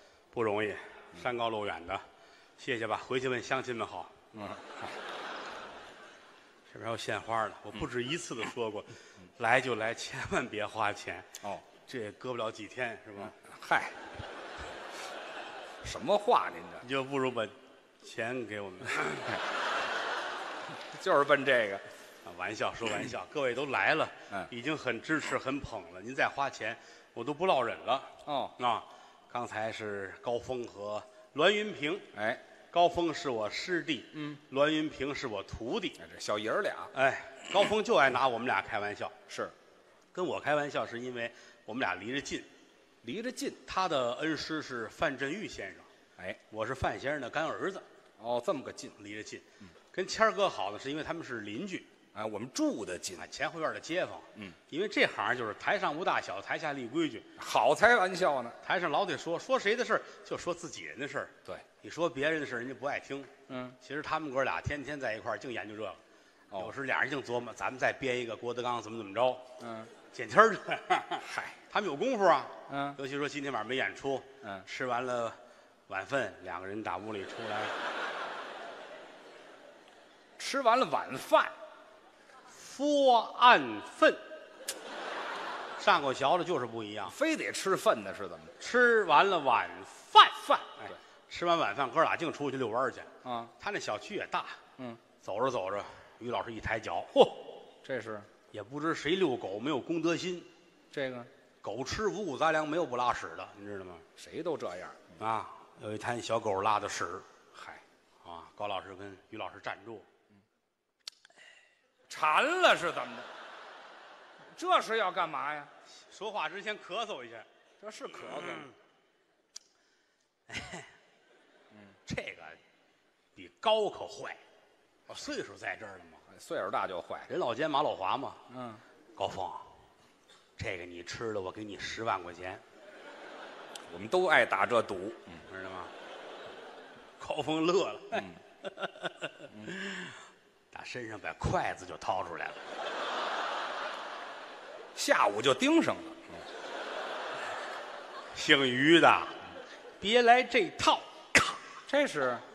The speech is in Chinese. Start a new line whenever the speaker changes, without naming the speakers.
不容易，山高路远的，谢谢吧，回去问乡亲们好。
嗯，
这边还有献花的，我不止一次的说过，来就来，千万别花钱，
哦，
这也搁不了几天，是
嗯
吧？
嗨，什么话您
你就不如把钱给我们。
这就是奔这个，
啊玩笑说玩笑，各位都来了，
嗯
已经很支持、很捧了，您再花钱，我都不落忍了。
哦，
啊，刚才是高峰和栾云平，
哎，
高峰是我师弟，嗯，栾云平是我徒弟。
哎这小爷儿俩
哎，高峰就爱拿我们俩开玩笑，
是
跟我开玩笑是因为我们俩离着近。
离着近，
他的恩师是范振钰先生，
哎，
我是范先生的干儿子，
哦，这么个近，
离着近。跟谦儿哥好呢，是因为他们是邻居，
哎，我们住的近
啊，，前后院的街坊。
嗯，
因为这行就是台上无大小，台下立规矩，
好才玩笑呢，
台上老得说说谁的事儿，就说自己人的事儿。
对，
你说别人的事儿，人家不爱听。
嗯，
其实他们哥俩天天在一块儿，净研究这个。
哦
有时俩人净琢磨，咱们再编一个郭德纲怎么怎么 着，
嗯，
见天儿就这样。
嗨，
他们有功夫啊。
嗯
尤其说今天晚上没演出，
嗯
吃完了晚饭，两个人打屋里出来，
吃完了晚饭，
说案粪。上过学的就是不一样，
非得吃粪呢，是怎么着？
吃完了晚饭，
饭，
哎
对，，
吃完晚饭，哥俩净出去遛弯儿去。
啊，
他那小区也大，
嗯，
走着走着，于老师一抬脚，嚯，
这是
也不知谁遛狗没有公德心，
这个，
狗吃五谷杂粮没有不拉屎的，你知道吗？
谁都这样，
啊，有一滩小狗拉的屎，
嗨，
啊，高老师跟于老师站住，
馋了是怎么着？这是要干嘛呀？
说话之前咳嗽一下，
这是咳嗽吗，
这个比高可坏，我岁数在这儿了嘛，
哎岁数大就坏。
人老奸马老滑嘛。
嗯，
高峰，这个你吃了，我给你十万块钱，
我们都爱打这赌。
知道吗？高峰乐了，打身上把筷子就掏出来了。
下午就盯上了。
姓于的，别来这套，咔，
这是